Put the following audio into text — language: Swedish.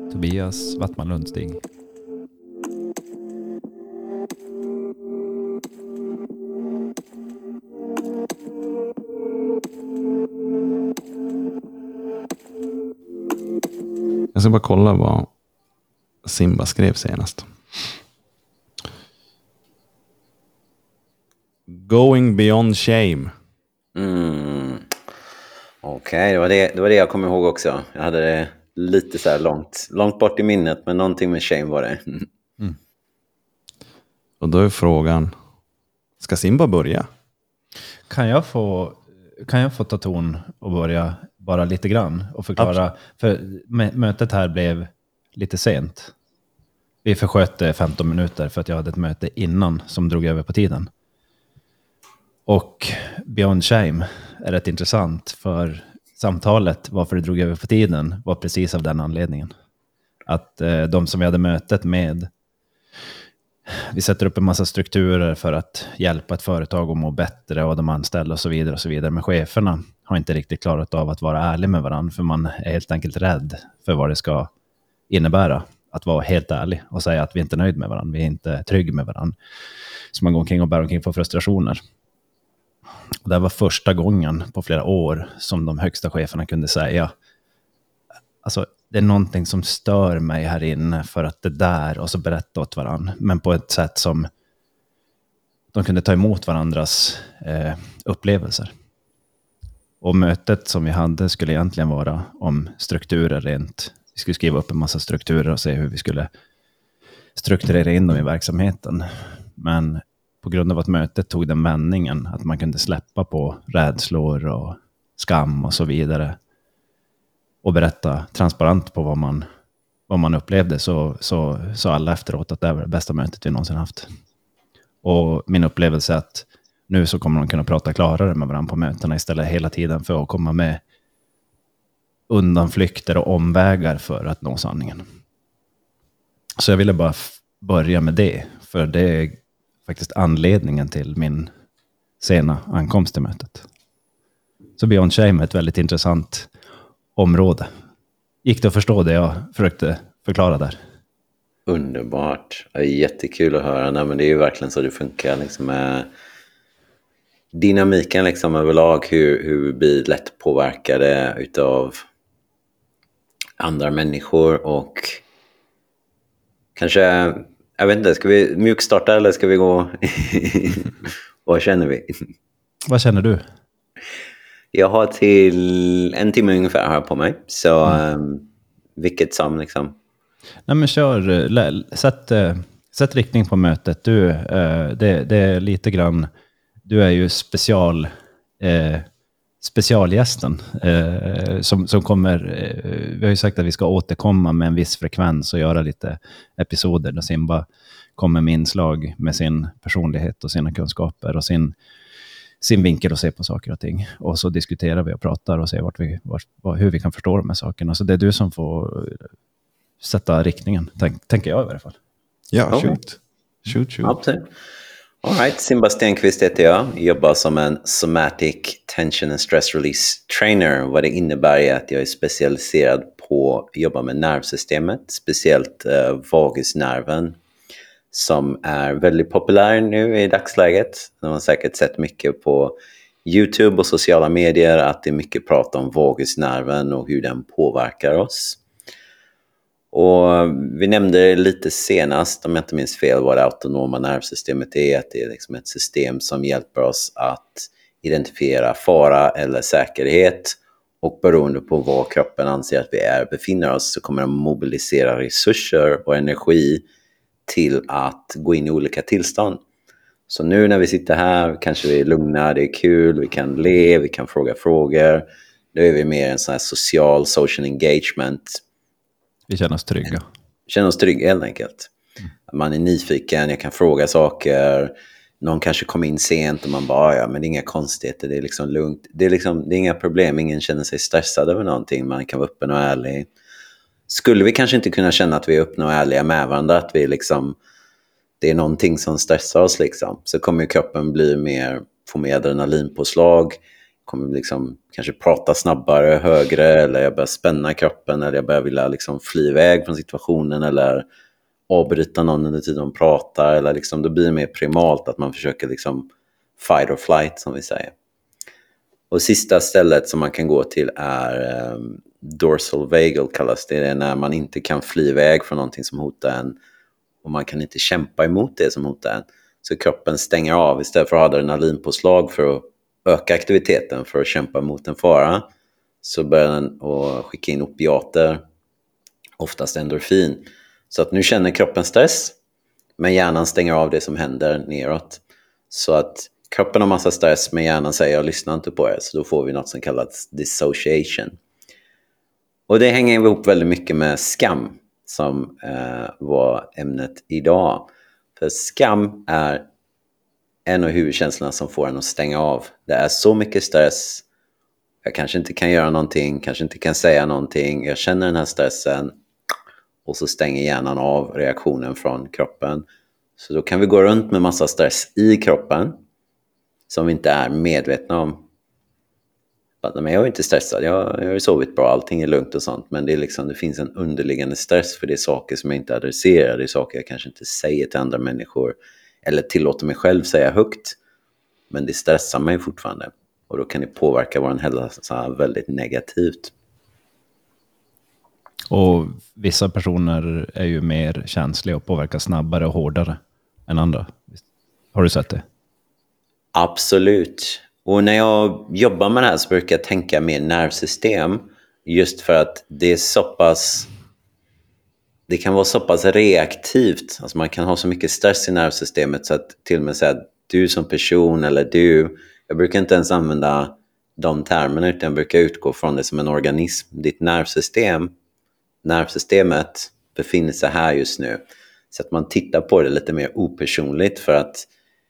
Tobias Wattman Lundstig. Jag ska bara kolla vad Simba skrev senast. Going beyond shame. Mm. Okej, det, var det, det var det jag kom ihåg också. Jag hade det lite så här långt, långt bort i minnet, men någonting med shame var det. Och då är frågan, ska Simba börja? Kan jag få, kan jag få ta ton och börja bara lite grann och förklara? För mö- mötet här blev lite sent. Vi försköt det 15 minuter för att jag hade ett möte innan som drog över på tiden. Och Beyond Shame är rätt intressant för samtalet, varför det drog över på tiden, var precis av den anledningen. Att eh, de som vi hade mötet med vi sätter upp en massa strukturer för att hjälpa ett företag att må bättre och de anställda och så vidare. och så vidare. Men cheferna har inte riktigt klarat av att vara ärlig med varandra, för man är helt enkelt rädd för vad det ska innebära att vara helt ärlig och säga att vi inte är nöjd med varandra, vi är inte trygg med varandra. Så man går omkring och bär omkring på frustrationer. Och det var första gången på flera år som de högsta cheferna kunde säga alltså, det är någonting som stör mig här inne för att det där, och så berätta åt varandra, men på ett sätt som de kunde ta emot varandras eh, upplevelser. Och mötet som vi hade skulle egentligen vara om strukturer rent. Vi skulle skriva upp en massa strukturer och se hur vi skulle strukturera in dem i verksamheten. Men på grund av att mötet tog den vändningen, att man kunde släppa på rädslor och skam och så vidare, och berätta transparent på vad man, vad man upplevde så sa så, så alla efteråt att det var det bästa mötet vi någonsin haft. Och min upplevelse är att nu så kommer de kunna prata klarare med varandra på mötena istället hela tiden för att komma med undanflykter och omvägar för att nå sanningen. Så jag ville bara börja med det, för det faktiskt anledningen till min sena ankomst till mötet. Så Beyond Shame är ett väldigt intressant område. Gick det att förstå det jag försökte förklara där? Underbart. Ja, jättekul att höra. Nej, men det är ju verkligen så det funkar. Liksom, med dynamiken liksom, överlag, hur, hur vi blir lätt påverkade utav andra människor och kanske, jag vet inte, ska vi mjukstarta eller ska vi gå... Vad känner vi? Vad känner du? Jag har till en timme ungefär jag på mig. Så um, vilket som liksom... Nej, men kör, lä- sätt, eh, sätt riktning på mötet. Du, eh, det, det är lite grann, du är ju special, eh, specialgästen eh, som, som kommer, eh, vi har ju sagt att vi ska återkomma med en viss frekvens och göra lite episoder där Simba kommer med inslag med sin personlighet och sina kunskaper och sin, sin vinkel att se på saker och ting. Och så diskuterar vi och pratar och ser vart vi, vart, hur vi kan förstå de här sakerna. Så det är du som får sätta riktningen, tänk, tänker jag i varje fall. Ja, Ja. shoot. Shoot, shoot. Absolut. Alright, Simba Stenqvist heter jag. Jobbar som en somatic tension and stress release trainer. Vad det innebär är att jag är specialiserad på att jobba med nervsystemet, speciellt eh, vagusnerven som är väldigt populär nu i dagsläget. Man har säkert sett mycket på YouTube och sociala medier att det är mycket prat om vagusnerven och hur den påverkar oss. Och vi nämnde det lite senast, om jag inte minns fel, vad det autonoma nervsystemet är. Att det är liksom ett system som hjälper oss att identifiera fara eller säkerhet. Och beroende på var kroppen anser att vi är, befinner oss så kommer den mobilisera resurser och energi till att gå in i olika tillstånd. Så nu när vi sitter här kanske vi är lugna, det är kul, vi kan le, vi kan fråga frågor. Nu är vi mer en sån här social, social engagement vi känner oss trygga. känner oss trygga helt enkelt. Man är nyfiken, jag kan fråga saker. Någon kanske kom in sent och man bara, ja men det är inga konstigheter, det är liksom lugnt. Det är, liksom, det är inga problem, ingen känner sig stressad över någonting, man kan vara öppen och ärlig. Skulle vi kanske inte kunna känna att vi är öppna och ärliga med varandra, att vi liksom, det är någonting som stressar oss liksom, så kommer kroppen bli mer få mer adrenalinpåslag, kommer liksom kanske prata snabbare, högre, eller jag börjar spänna kroppen, eller jag börjar vilja liksom fly iväg från situationen, eller avbryta någon under tiden de pratar, eller liksom, det blir mer primalt att man försöker liksom fight or flight, som vi säger. Och sista stället som man kan gå till är um, dorsal vagal kallas det. Det är när man inte kan fly iväg från någonting som hotar en och man kan inte kämpa emot det som hotar en. Så kroppen stänger av istället för att ha adrenalinpåslag för att öka aktiviteten för att kämpa mot en fara. Så börjar den att skicka in opiater, oftast endorfin. Så att nu känner kroppen stress, men hjärnan stänger av det som händer neråt. Så att kroppen har massa stress, men hjärnan säger jag lyssnar inte på er Så då får vi något som kallas dissociation. Och det hänger ihop väldigt mycket med skam som eh, var ämnet idag. För skam är en av huvudkänslorna som får en att stänga av. Det är så mycket stress. Jag kanske inte kan göra någonting, kanske inte kan säga någonting. Jag känner den här stressen och så stänger hjärnan av reaktionen från kroppen. Så då kan vi gå runt med massa stress i kroppen som vi inte är medvetna om. Men jag är inte stressad, jag, jag har sovit bra, allting är lugnt och sånt. Men det, är liksom, det finns en underliggande stress för det är saker som jag inte adresserar. Det är saker jag kanske inte säger till andra människor. Eller tillåter mig själv säga högt. Men det stressar mig fortfarande. Och då kan det påverka vår hälsa väldigt negativt. Och vissa personer är ju mer känsliga och påverkas snabbare och hårdare än andra. Har du sett det? Absolut. Och när jag jobbar med det här så brukar jag tänka mer nervsystem. Just för att det är så pass... Det kan vara så pass reaktivt. Alltså man kan ha så mycket stress i nervsystemet så att till och med säga att du som person eller du... Jag brukar inte ens använda de termerna utan jag brukar utgå från det som en organism. Ditt nervsystem, nervsystemet befinner sig här just nu. Så att man tittar på det lite mer opersonligt för att